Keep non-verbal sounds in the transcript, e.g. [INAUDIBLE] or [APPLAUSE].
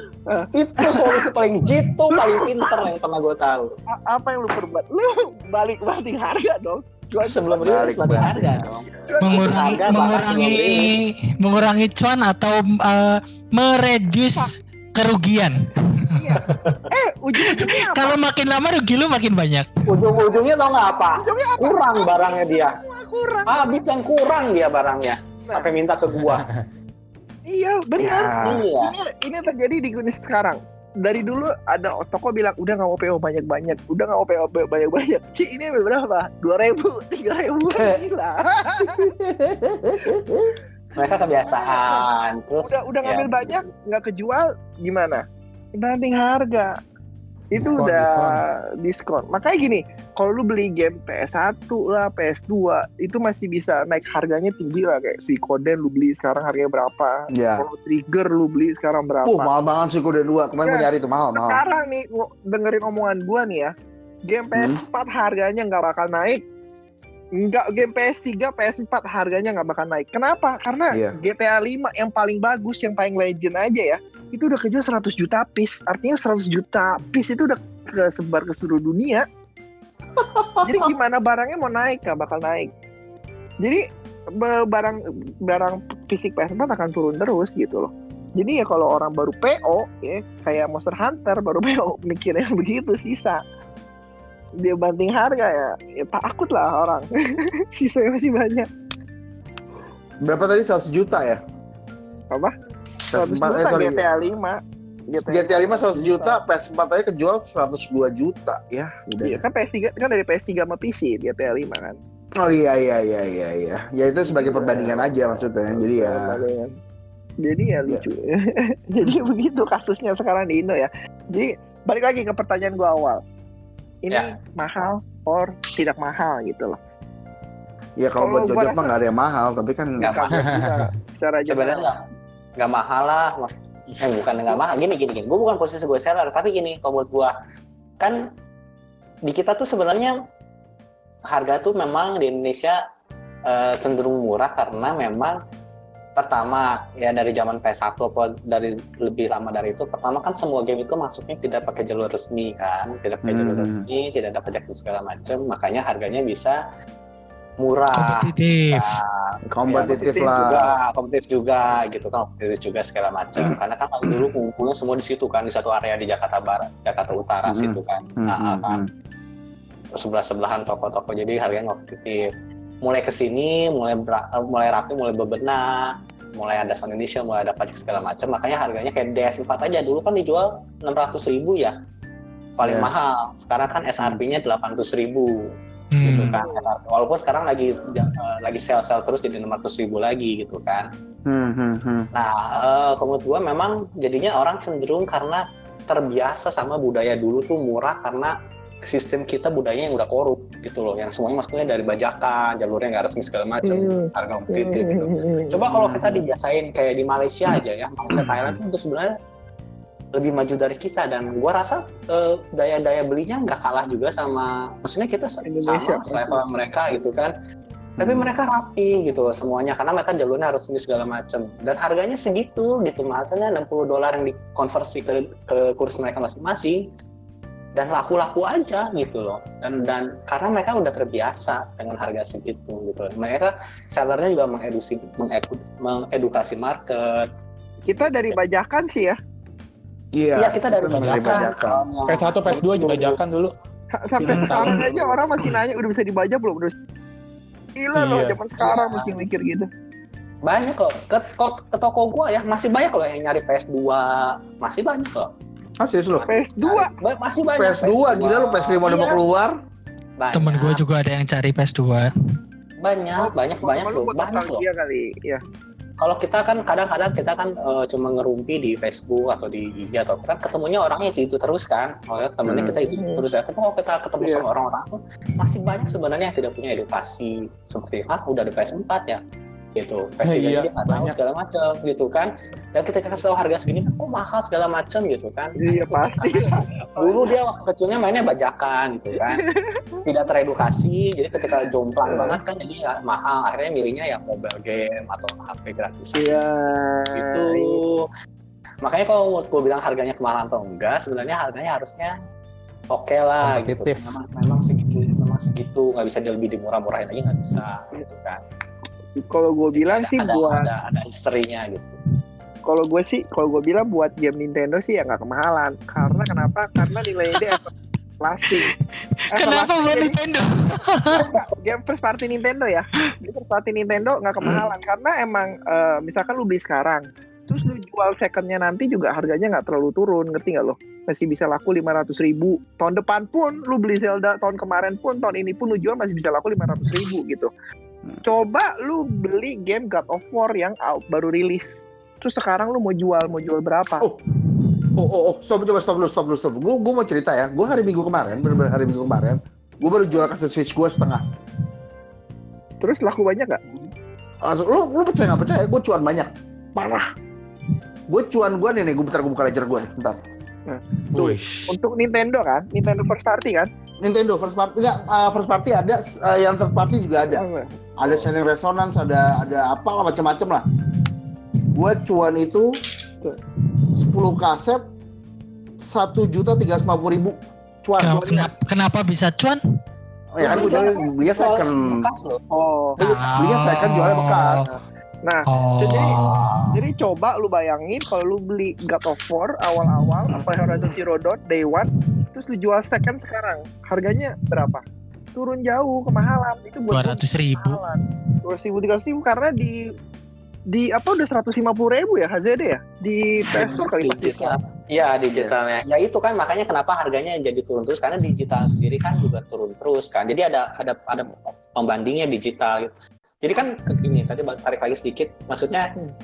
Eh. Itu solusi paling jitu, paling pinter yang pernah gue tahu. A- apa yang lu perbuat? Lu balik banting harga dong. Jual Sebelum Balik rilis banting harga dong. mengurangi harga mengurangi mengurangi cuan atau uh, mereduce kerugian. Eh, ujung-ujungnya [LAUGHS] apa? Kalau makin lama rugi lu makin banyak. Ujung-ujungnya tau nggak apa? Ujungnya apa? Kurang barangnya dia. Kurang. Habis dan kurang dia barangnya. Nah. Sampai minta ke gua. [LAUGHS] Iya, benar. Ya. Iya. Ini ini terjadi di Gunis sekarang. Dari dulu ada toko bilang udah nggak mau PO banyak-banyak, udah nggak mau PO banyak-banyak. Ci ini berapa? Dua ribu, [LAUGHS] tiga ribu, gila. [LAUGHS] Mereka kebiasaan. Terus udah udah ya, ngambil banyak nggak kejual gimana banting harga itu Diskon, udah diskon. makanya gini kalau lu beli game PS1 lah PS2 itu masih bisa naik harganya tinggi lah kayak Suikoden lu beli sekarang harganya berapa Ya. kalau Trigger lu beli sekarang berapa Uh, mahal banget kuda dua. Kemarin gue Ya. nyari tuh mahal, mahal. sekarang nih dengerin omongan gua nih ya game PS4 harganya nggak bakal naik Enggak game PS3, PS4 harganya nggak bakal naik. Kenapa? Karena Iya. GTA 5 yang paling bagus, yang paling legend aja ya, itu udah kejual 100 juta piece. Artinya 100 juta piece itu udah kesebar ke seluruh dunia. Jadi [LAUGHS] gimana barangnya mau naik? Nggak bakal naik. Jadi barang barang fisik PS4 akan turun terus gitu loh. Jadi ya kalau orang baru PO ya kayak Monster Hunter baru [LAUGHS] PO mikirnya begitu sisa dia banting harga ya, ya takut lah orang [LAUGHS] sisanya masih banyak Berapa tadi 100 juta ya? apa 100 100 juta eh, sorry. GTA 5 GTA 5 100 juta, PS4 aja kejual 102 juta. Ya, udah. Iya kan PS3 kan dari PS3 sama PC GTA 5 kan. Oh iya iya iya iya iya. Ya itu sebagai perbandingan aja maksudnya. Jadi ya Jadi ya lucu. [LAUGHS] Jadi begitu kasusnya sekarang di Indo ya. Jadi balik lagi ke pertanyaan gua awal. Ini Ya. mahal or tidak mahal gitu loh. Ya kalau buat rasa- mah nggak ada yang mahal, tapi kan Nggak mahal. [LAUGHS] Secara sebenarnya. Nggak mahal lah eh bukan nggak mahal. Gini gini gini. Gue bukan posisi gue seller tapi gini kalau buat gue kan di kita tuh sebenarnya harga tuh memang di Indonesia eh, cenderung murah karena memang pertama ya dari zaman PS1 atau dari lebih lama dari itu pertama kan semua game itu masuknya tidak pakai jalur resmi kan. Tidak pakai jalur Hmm. resmi tidak ada pajak segala macam makanya harganya bisa murah. Kompetitif. Nah, kompetitif Ya, lah. juga kompetitif juga gitu. Kan kompetitif juga segala macam. Karena kan dulu ngumpulnya semua di situ kan di satu area di Jakarta Barat Jakarta Utara Hmm. situ kan. Hmm, nah hmm, kan. hmm. sebelah sebelahan toko-toko jadi harganya kompetitif. Mulai ke sini mulai mulai rapi mulai bebenah mulai ada sound Indonesia mulai ada pajak segala macam. Makanya harganya kayak DS4 aja. Dulu kan dijual 600 ribu ya paling Ya. mahal. Sekarang kan SRP-nya 800 ribu gitu Hmm. kan SRP. walaupun sekarang lagi eh, lagi sell sell terus jadi 600 ribu lagi gitu kan Hmm, hmm, hmm. nah eh, kalau menurut gua memang jadinya orang cenderung karena terbiasa sama budaya dulu tuh murah karena sistem kita budayanya yang udah korup gitu loh yang semuanya masuknya dari bajakan jalurnya nggak resmi segala macam Hmm. harga kompetitif gitu coba kalau kita dibiasain kayak di Malaysia aja ya Malaysia Thailand itu sebenarnya lebih maju dari kita. Dan gua rasa eh, daya-daya belinya nggak kalah juga sama maksudnya kita Indonesia. sama level mereka gitu kan. Tapi mereka rapi gitu semuanya. Karena mereka jalurnya resmi segala macam dan harganya segitu gitu maksudnya 60 dolar yang dikonversi ke, ke kurs mereka masing-masing. Dan laku-laku aja gitu loh. Dan dan karena mereka udah terbiasa dengan harga segitu gitu. Mereka sellernya juga mengedusi mengedu- mengedukasi market. Kita dari bajakan sih ya. Iya. Iya kita dari kita dari bajakan. bajakan. soalnya. PS1, PS2 juga bajakan dulu. Sa- Sampai Iya. sekarang aja orang masih nanya udah bisa dibajak belum? Udah Gila loh, Iya. zaman sekarang Iya. mesti mikir gitu. banyak kok ke, kok- ke toko gua ya masih banyak loh yang nyari PS2 masih banyak loh Ah, serius lu? PS2 Ba- masih banyak PS2 gila lu PS5 udah mau Iya, keluar. banyak. Temen gue juga ada yang cari PS2. banyak banyak banyak Lu loh banyak loh nostalgia kali. Iya. Kalau kita kan kadang-kadang kita kan eh, cuma ngerumpi di Facebook atau di IG atau kan ketemunya orangnya itu, itu terus kan kalau temennya Hmm. kita itu terus ya tapi kalau kita ketemu Iya. sama orang-orang tuh masih banyak sebenarnya yang tidak punya edukasi seperti ah udah ada PS4 ya gitu. PS3 Iya, aja nggak tahu banyak. segala macam gitu kan. Dan kita kasih tahu harga segini kan kok mahal segala macam gitu kan. Iya, Itu pasti. karena dulu dia waktu kecilnya mainnya bajakan gitu kan. [LAUGHS] Tidak teredukasi jadi ketika jomplang Iya. banget kan jadi nggak mahal. Akhirnya milihnya ya mobile game atau HP gratis. Iya. gitu. Makanya kalau menurut gue bilang harganya kemahalan atau enggak sebenarnya harganya harusnya oke lah gitu. Memang, memang segitu memang segitu. Nggak bisa dia lebih dimurah-murahin lagi nggak bisa gitu kan Kalau gue bilang sih ada, buat ada ada historinya gitu. Kalau gue sih kalau gue bilang buat game Nintendo sih ya nggak kemahalan. Karena kenapa? Karena nilainya dia lasting Eh, Kenapa buat jadi- Nintendo? Game first party Nintendo ya? Game first party Nintendo nggak kemahalan. Karena emang eh, misalkan lu beli sekarang terus lu jual secondnya nanti juga harganya nggak terlalu turun. Ngerti nggak lo? Masih bisa laku 500 ribu. Tahun depan pun lu beli Zelda tahun kemarin pun tahun ini pun lu jual masih bisa laku 500 ribu gitu coba lu beli game God of War yang out, baru rilis terus sekarang lu mau jual mau jual berapa Oh. Oh, oh, oh, stop, coba stop dulu, stop dulu, stop. Gue, gue mau cerita ya. Gue hari Minggu kemarin, bener-bener hari Minggu kemarin, gue baru jual kaset Switch gue setengah. terus laku banyak nggak Langsung, lu, lu percaya nggak percaya? Gue cuan banyak, parah. Gue cuan gue nih, nih gue bentar gue buka ledger gue nih, bentar. Wih. untuk Nintendo kan Nintendo first party kan Nintendo first party enggak uh, first party ada uh, yang third party juga ada. Ada Shining Resonance, ada ada apa lah macam-macam lah. Gue cuan itu 10 kaset satu juta tiga puluh ribu cuan. Kenapa, kenapa, kenapa bisa cuan? Oh, ya kan gue jualnya belinya second. bekas loh oh Belinya second jualnya bekas. Nah Oh. Jadi- Jadi coba lu bayangin kalau lu beli God of War awal-awal apa Horizon Zero Dawn Day One terus lu jual second sekarang harganya berapa? Turun jauh kemahalan itu buat Dua ratus ribu. dua ribu tiga ribu karena di di apa udah seratus lima puluh ribu ya HZD ya di PS Store kali digital Iya digitalnya. Ya itu kan makanya kenapa harganya jadi turun terus karena digital sendiri kan juga turun terus kan. Jadi ada ada ada pembandingnya digital gitu. Jadi kan ke- ini tadi tarik lagi sedikit. Maksudnya